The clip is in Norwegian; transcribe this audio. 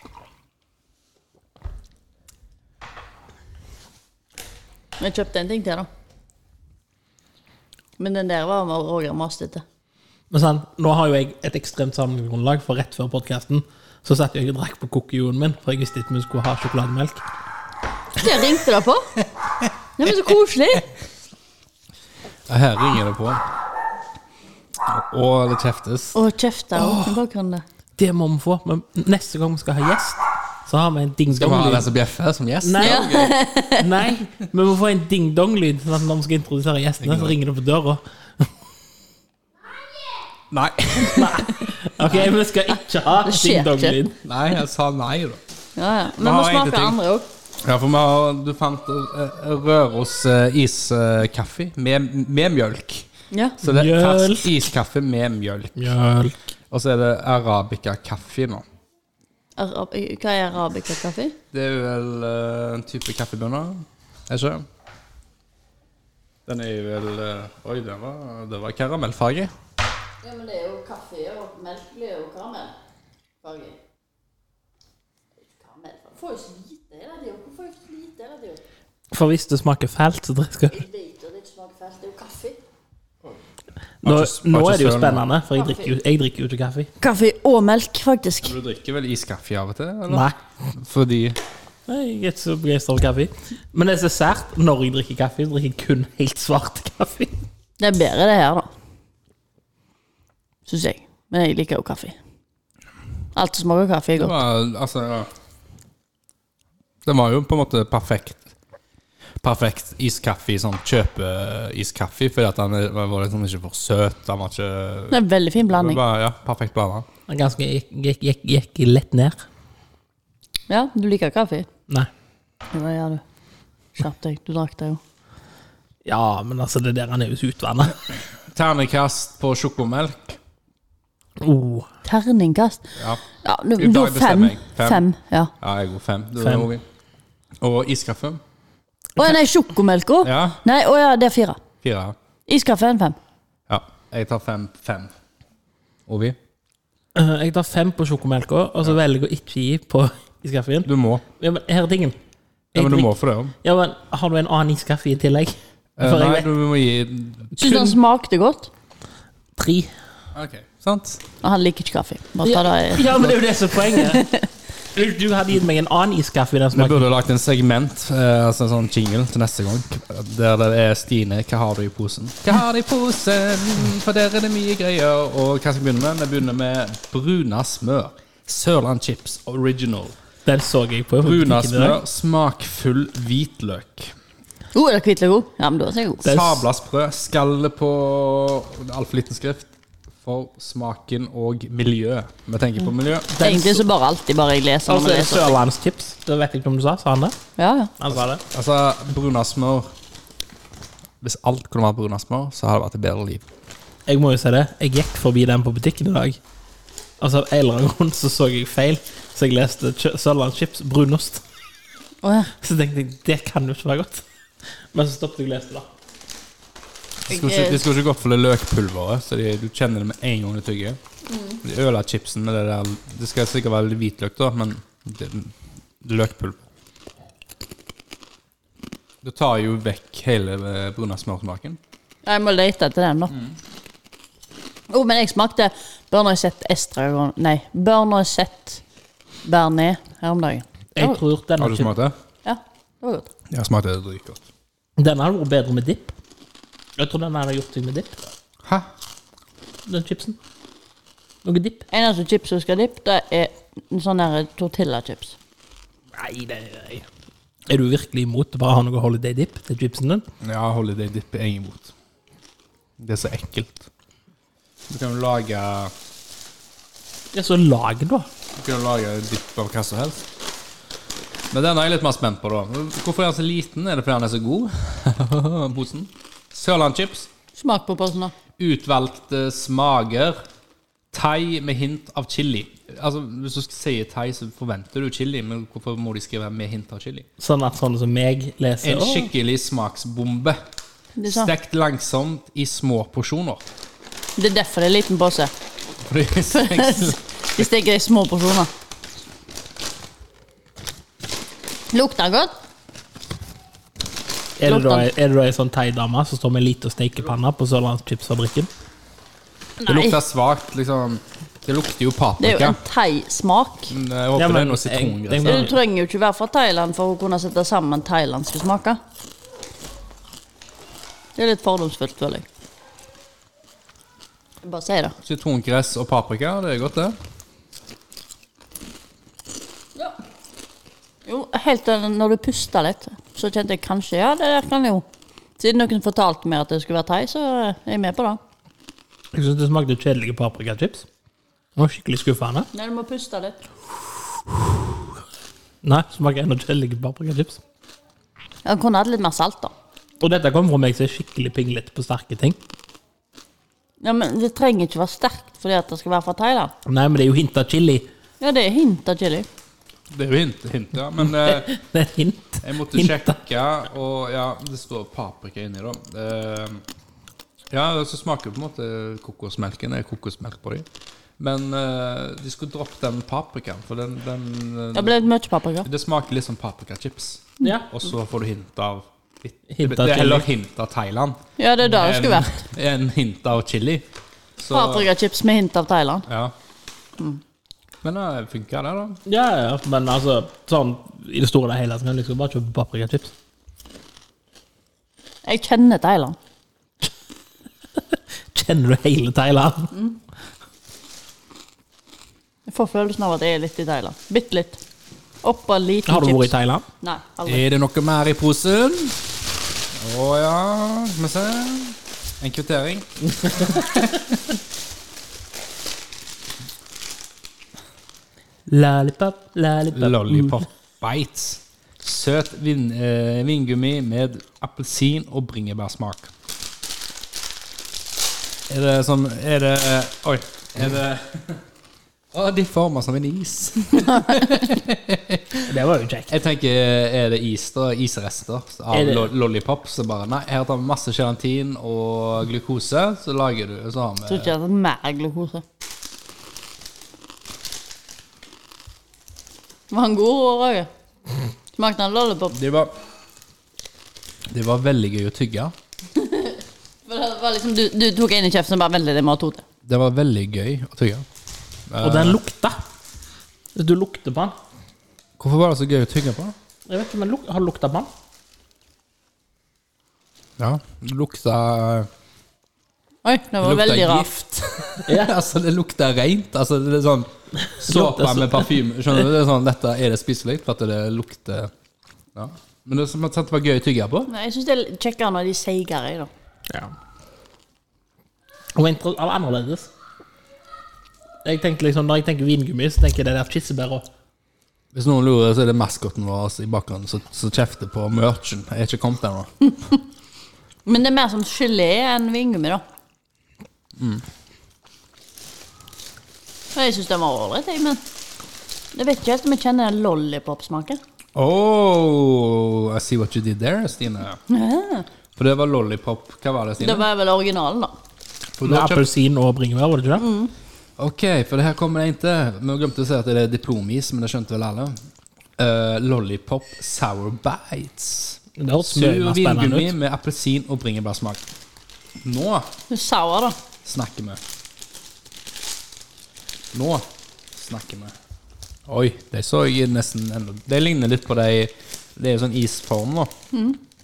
Jeg kjøpte en ting til, da. Men den der var med Roger maste etter. Men sånn, nå har jo jeg et ekstremt sammenhengende for rett før podkasten så satt jeg og drakk på kokioen min, for jeg visste ikke vi skulle ha sjokolademelk. Det ringte det på! Nei, men så koselig! Ja, Her ringer det på. Og det kjeftes. Å, kjefta i bakgrunnen der. Det må vi få. Men neste gang vi skal ha gjest, så har vi en Skal vi ha den ding-dong-lyd. som bjeffer som gjest? Nei, nei, vi må få en ding-dong-lyd, sånn at når vi skal introdusere gjestene, så ringer det på døra. Nei. Ok, vi skal ikke ha Det skjer ikke. ding-dong-lyd. Nei, jeg sa nei, da. Ja, ja. Vi Men vi har en til smaker ting. andre òg. Ja, for vi har, du fant eh, Røros eh, iskaffe med, med mjølk. Ja. Så det er fersk Mjølk. iskaffe med mjølk. Mjølk. Og så er det arabica kaffe nå. Arab Hva er arabica-kaffe? Det er vel eh, en type kaffebønner, er det ikke? Den er jo vel eh, Oi, det var, det var karamellfarge. Ja, men det er jo kaffe og melk blir jo karamellfarge. Karamellfarge Får jo så lite i det, Hvorfor får jo så lite i det? For hvis det smaker fælt, så drikker jeg Jeg vet jo det ikke smaker fælt. Det er jo kaffe. Har nå, ikke- nå har ikke er det jo søren. spennende, for jeg drikker, jo- jeg drikker jo ikke kaffe. Kaffe og melk, faktisk. Du drikker vel iskaffe av og til? Eller? Nei. Fordi Nei, Jeg er ikke så begeistra for kaffe. Men det er så sært når jeg drikker kaffe. Jeg drikker kun helt svart kaffe. Det er bedre, det her, da. Syns jeg. Men jeg liker jo kaffe. Alt som smaker kaffe, er godt. det var, altså, ja. Den var jo på en måte perfekt. Perfekt iskaffe, sånn kjøpeiskaffe, fordi at den er- var liksom ikke for søt. Den var ikke Det er en veldig fin det blanding. var, Ja, perfekt blanda. Den Ganske gikk, gikk, gikk, gikk lett ned. Ja, du liker kaffe? Nei. Ja, det gjør du. Skjerp deg. Du drakk det jo. Ja, men altså, det der han er jo så utvanna. Ternekast på sjokomelk. Oh, Terningkast. Ja, Ja, nå, I da dag fem. bestemmer jeg. Fem. Fem. Ja. ja jeg går fem. Det Fem. var Ovi. Og iskaffe. Å nei, sjokomelka? Ja, Nei, å ja, det er fire. fire. Iskaffe er en fem. Ja, jeg tar fem. Fem. Ovi, Eh, jeg tar fem på sjokomelka, og så velger jeg å ikke gi på iskaffen. du må. Ja, men her er tingen. Ja, men du Jeg må drikker- få det om. Ja, men Har du en annen iskaffe i tillegg? Eh, For jeg Nei, vet- du må gi Syns han smakte godt? Tre. Ok, sant? Og han liker ikke kaffe. Bare ta det i- Ja, men det er jo det som er poenget. Du- Du hadde gitt meg en annen iskaffe i den Vi smaken. burde lagt en segment, eh, altså en sånn jingle til neste gang, der det er Stine, hva har du i posen? Hva har du i posen? For der er det mye greier. Og hva skal vi begynne med? Vi begynner med bruna smør. Sørland Chips Original. Den så jeg på. Bruna butikken i smør, dag. smakfull hvitløk. Å, det er hvitløk òg. Ja, men da er jeg god. Det er s- Sabla sprø. Skalle på altfor liten skrift. For smaken og miljø. Vi tenker Mm. på miljø. Den Egentlig så- så bare alltid bare jeg leser når Altså, man leser. Sørlandschips. Det vet jeg ikke om du sa. Sa han det? Ja, ja. Han sa det. Altså, bruna smør Hvis alt kunne vært bruna smør, så hadde det vært et bedre liv. Jeg må jo si det. Jeg gikk forbi den på butikken i dag. Altså, Av en eller annen grunn så så jeg feil, så jeg leste Kjø- Sørlandschips brunost. Å, ja. Så tenkte jeg det kan jo ikke være godt. Men så stoppet jeg å lese det. da. De skulle ikke, de skulle ikke gått for det løkpulveret, så de, du kjenner det med en gang du tygger. Mm. De øla chipsen med det der Det skal sikkert være litt hvitløk, da, men det, løkpulver. Du tar jo vekk hele eh, bruna smørsmaken. Jeg må lete etter den, da. Å, men jeg smakte Børnoisette Estragon Nei, Børnoisette Bernet her om dagen. Jeg tror denne, Har du smakt det? Ja, det var godt. Jeg smakte det dritgodt. denne hadde vært bedre med dipp. Jeg tror den hadde gjort ting med dipp. Hæ? Den chipsen. Noe dipp. Eneste chips som skal dipp, det er en sånn her tortillachips. Nei, det nei. Er du virkelig imot å bare ha noe holiday dip til chipsen din? Ja, holiday dip er jeg imot. Det er så ekkelt. Du kan jo lage Ja, så lag, da. Du kan jo lage dipp av hva som helst. Men den er jeg litt mer spent på, da. Hvorfor er den så liten? Er det fordi den er så god? Posen. Sørlandschips. Smak på posen, da. Utvalgte smaker. Thai med hint av chili. Altså, Hvis du sier thai, så forventer du chili, men hvorfor må de skrive 'med hint av chili'? Sånn at sånne som meg leser En «Åh, skikkelig smaksbombe. Det er, sånn. Stekt langsomt i små porsjoner. det er derfor det er liten pose. Fordi De steker i små porsjoner. Lukter godt. Er det, da, er det da ei sånn thaidame som står med lita stekepanne på Sørlandschipsfabrikken? Det Nei, lukter svakt, liksom. Det lukter det er jo jo paprika. en thaismak. Men eh, Jeg håper Ja, men det er noe jeg- jeg- sitrongreier. Du trenger jo ikke være fra Thailand for å kunne sette sammen thailandske smaker. Det er litt fordomsfullt, føler jeg. Jeg Bare si det. Sitrongress og paprika, det er godt, det. Jo, helt til når du puster litt, så kjente jeg kanskje Ja, det der kan jeg jo. Siden noen fortalte meg at det skulle være thai, så er jeg med på det. Jeg syns det smakte kjedelige paprikachips. Det var skikkelig skuffende. Nei, du må puste litt. Nei, smaker ennå chili paprikachips. Jeg kunne hatt litt mer salt, da. Og dette kommer fra meg som er skikkelig pinglete på sterke ting. Ja, men Det trenger ikke være sterkt fordi at det skal være fra Thailand. Nei, men det er jo hint av chili. Ja, det er hint av chili. Det er jo hint, hint ja. Men eh, Det er et hint. jeg måtte Hint, da. sjekke, og ja, det står paprika inni, da. Eh, ja, så smaker på en måte kokosmelken. Det er kokosmelk på dem. Men eh, de skulle droppe den paprikaen, for den, den Det ble litt mye paprika. Det smaker litt som paprikachips. Ja. Og så får du hint av Hint av Det er Heller chili. hint av Thailand. Ja, det er det det skulle enn- vært. enn hint av chili. Så- Paprikachips med hint av Thailand. Ja. Mm. Men det funka, det, da. Ja, ja, men altså, sånn i det store og det hele så kan du liksom bare kjøpe paprikachips. Jeg kjenner Thailand. Kjenner du hele Thailand? Jeg får følelsen av at jeg er litt i Thailand. Bitte litt. Oppå en liten Har du vært i chips. Thailand? Nei, aldri. Er det noe mer i posen? Å ja, skal vi se. En kvittering. Mm. Lollipop, lollipop. Lollipop bites. Søt vin, eh, vingummi med appelsin og bringebærsmak. Er det sånn Er det eh, Oi. Er det Å, de former som en is. Eh. Det var jo kjekt. Jeg tenker, er det is da, isrester Er av det- lo lollipop? Så bare, nei, her tar vi masse gelatin og glukose, så lager du, så har Jeg tror vi ikke jeg har hatt mer glukose. Var han god, Roger? Smakte han lollipop? Det var, det var veldig gøy å tygge. For det var liksom, du, du tok en i kjeften og bare 'Vent litt, jeg må ha to til'. Det var veldig gøy å tygge. Og Eh. den lukta. Du lukter på den. Hvorfor var det så gøy å tygge på? Jeg vet ikke, men luk har du lukta på den? Ja, det lukta, Oi, det var det veldig lukta rart. gift. Ja. altså, det lukta rent. Altså, det er sånn lukter såpe så- med parfyme. Skjønner du? Det er sånn, dette er det spiselig, for at det lukter... Ja. Men det er som at det var gøy å tygge på. Nei, Jeg syns det er litt kjekkere når de er seigere. jeg, da. Ja. Og inter- og annerledes. Jeg tenkte liksom, Når jeg tenker vingummi, så tenker jeg det der kirsebæra. Hvis noen lurer, så er det maskoten vår altså, i bakgrunnen som som kjefter på merchen. Jeg er ikke kommet ennå. Men det er mer som gelé enn vingummi, da. Og Jeg syns den var ålreit, jeg, men jeg vet ikke helt om jeg kjenner den lollipop-smaken. Oh, I see what you did there, Stine. For det var lollipop. Hva var det, Det Stine? var vel originalen, da. For du Med har kjøpt- appelsin og bringebær, var det ikke det? Mm. Ok, for det her kommer det ikke. Vi glemte å si at det er diplomis, men det skjønte vel alle. Eh, lollipop sour bites. Det hørtes mye Sur mer spennende vingummi ut. med appelsin og bringebærsmak. Nå Hun er Sour, da. snakker vi. Nå snakker vi. Oi, de så jeg nesten enda De ligner litt på de Det er jo sånn isform, da.